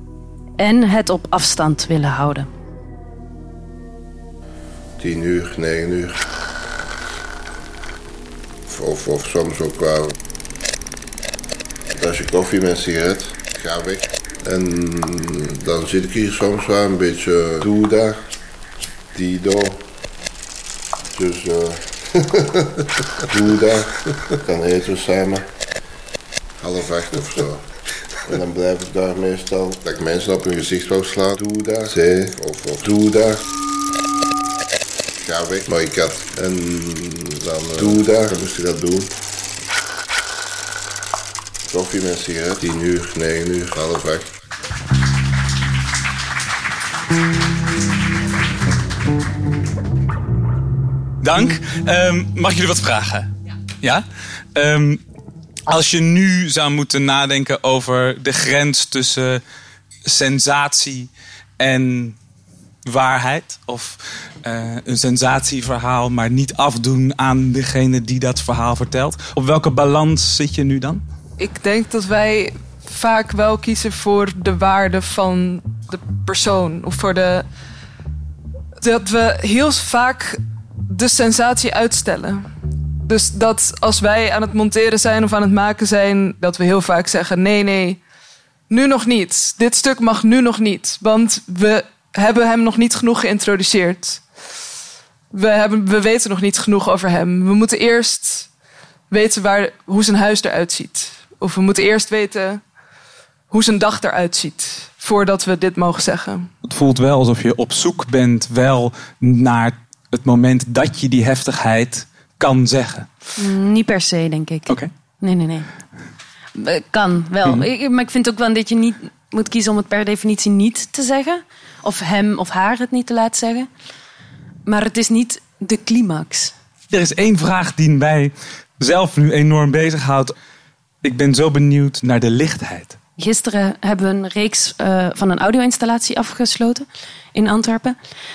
en het op afstand willen houden. 10 uur, 9 uur. Of, of, soms ook wel. Als je koffie met sigaret, ga weg. En dan zit ik hier soms wel een beetje doe daar, die door. Dus doe daar, dan eten we samen. Half acht of zo. En dan blijf ik daar meestal. Dat ik mensen op hun gezicht wou slaan. Doe daar. Zee. Of, of doe daar. Ga weg, mooie kat. En dan uh, doe daar. Dan moest ik dat doen. Koffie met sigaret, 10 uur, 9 uur, half weg. Dank. Ehm, mag ik jullie wat vragen? Ja. Ehm, als je nu zou moeten nadenken over de grens tussen sensatie en waarheid. Of eh, een sensatieverhaal, maar niet afdoen aan degene die dat verhaal vertelt. Op welke balans zit je nu dan? Ik denk dat wij vaak wel kiezen voor de waarde van de persoon. Of voor de. Dat we heel vaak de sensatie uitstellen. Dus dat als wij aan het monteren zijn of aan het maken zijn, dat we heel vaak zeggen: nee, nee, nu nog niet. Dit stuk mag nu nog niet. Want we hebben hem nog niet genoeg geïntroduceerd. We, hebben, we weten nog niet genoeg over hem. We moeten eerst weten waar, hoe zijn huis eruit ziet. Of we moeten eerst weten hoe zijn dag eruit ziet. Voordat we dit mogen zeggen. Het voelt wel alsof je op zoek bent wel naar het moment dat je die heftigheid kan zeggen. Mm, Niet per se, denk ik. Oké. Nee, nee, nee. Eh, Kan wel. Mhm. Ik- maar ik vind ook wel dat je niet moet kiezen om het per definitie niet te zeggen. Of hem of haar het niet te laten zeggen. Maar het is niet de climax. Er is één vraag die mij zelf nu enorm bezighoudt. Ik ben zo benieuwd naar de lichtheid. Gisteren hebben we een reeks eh, van een audio-installatie afgesloten in Antwerpen.